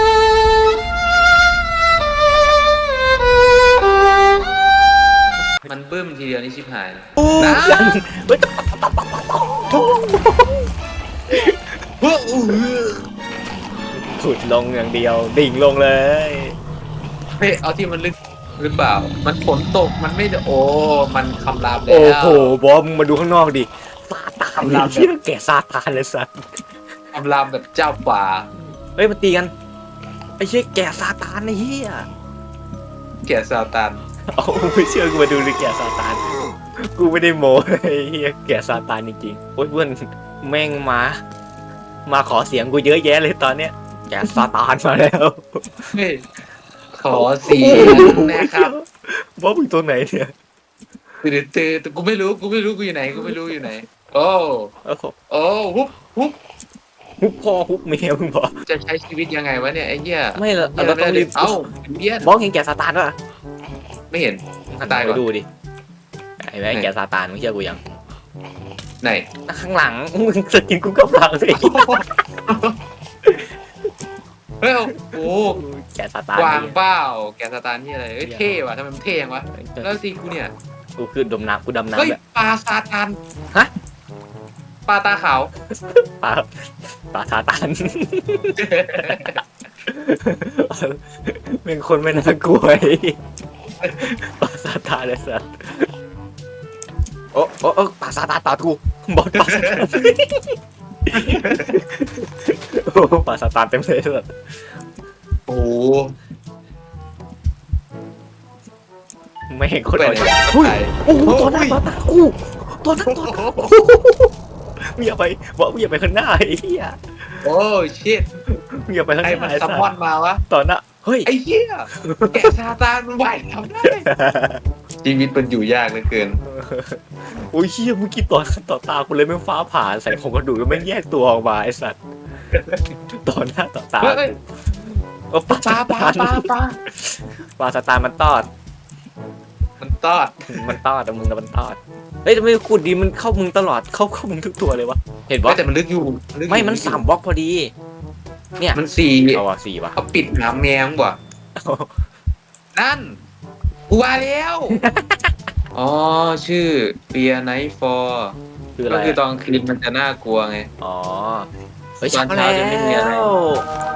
บึ้มทีเดียวนี่ชิบหายนะโอ้นะยังเฮ้ยเฮ้ยอู้หูขุดลงอย่างเดียวดิ่งลงเลย เฮ้ยเอาที่มันลึกหรือเปล่า มันฝนตกมันไม่ได้โอ้ มันคำรามแล้วโอ้โหบอสมึงมาดูข้างนอกดิซาตานทำลามที่แกะซาตานเลยสัสคำรามแบบเจ้าป่าเฮ้ยมาตีกันไอ้เชี่ยแกะซาตานไอ้เหี้ย แกะซาตาน เอาไม่เชื่อกูมาดูเลยแกะซาตาน กูไม่ได้โม้ไอ้เหี้ยแกะซาตานจริงๆโอ้ยเพื่อนแม่งมา มาขอเสียงกูเยอะแยะเลยตอนเนี้ยแกะซาตานมาแล้วเฮ้ยขอเสียงนะครับบอสมึงตัวไหนเนี่ยตื่นตื่นกูไม่รู้กูไม่รู้กูอยู่ไหนกูไม่รู้อยู่ไหน โอ้โอ้โหโอ้ฮุบฮุบฮุบพ่อฮุบเมียมึงบอกจะใช้ชีวิตยังไงวะเนี่ยไอ้เหี้ยไม่ละเหี้ยเราต้องรีบเอ้าเบี้ยนบอสเห็นแกะซาตานป่ะ ไม่เห็นตายก่ไปอนดูดิไอ้แม่งแกะซาตานมึงเชื่อกูยังไหนข้างหลังมึงสกินกูกับหลังสิเฮ้ยโอ้แกะซาตานวางนี่เป้าแกสตาร์นี่อะไรเฮ้ยเท่ว่ะทำไมมันเท่ยังวะแล้วสิกูเนี่ยกูคือดมน้ำกูดำเฮ้ยน้ำแบบปลาซาตานฮะปลาตาขาวปลาปลาซาตานเป็นคนไม่น่ากลัวไอ้ ปลาซาตานเลยสัสโอ้โอ้โอ้ปลาซาตานปลาทูบอสปลาซาตานโอ้ปลาซาตานเต็มเลยสัสโอ้โหไม่เห็นคนไปเอาไหนเฮ้ยไปโอ้โหตัวนั้นตัวตากูตัวนั้นตัวตากูมึงอย่าไปบอกมึงอย่าไปข้างหน้าไอ้เหี้ยโอ้ชิตมึงอย่าไปข้างหไอ้น้ามันไอ้ซัสัมสมอนมาวะตอนน่ะ เฮ้ยไอ้เหี้ยแกซาตานมันไหวทำได้ชีวิตมันอยู่ยากเหลือเกิน โอ้ยเฮียเมื่อกี้ต่อต่อตากูเลยแม่งฟ้าผ่าใส่ของกระดูกแล้วแม่งแยกตัวออกมาไอ้สัตว์ต่อหน้าต่อตาเฮ้ยโอ้ปลาปลาปลาปลาปลาปลาสตาร์มันตอด มันตอดมันตอดแต่มึงแต่มันตอด เฮ้ยทำไมขุดดีมันเข้ามึงตลอดเข้าเข้ามึงทุกตัวเลยวะ เห็นปะแต่มันลึกอยู่ลึกอยู่ไม่มันสามบล็อกพอดี เนี่ยมันสี่เอาสี่ว่ะเขาปิดหางแมวบ่ะนั่นกูว่าแล้ว อ๋อ ชื่อเปียไนฟอร์ก็คือตอนคลิปมันจะน่ากลัวไง อ๋อเฮ้ยตอนเช้าแล้วจะไม่มีอะไร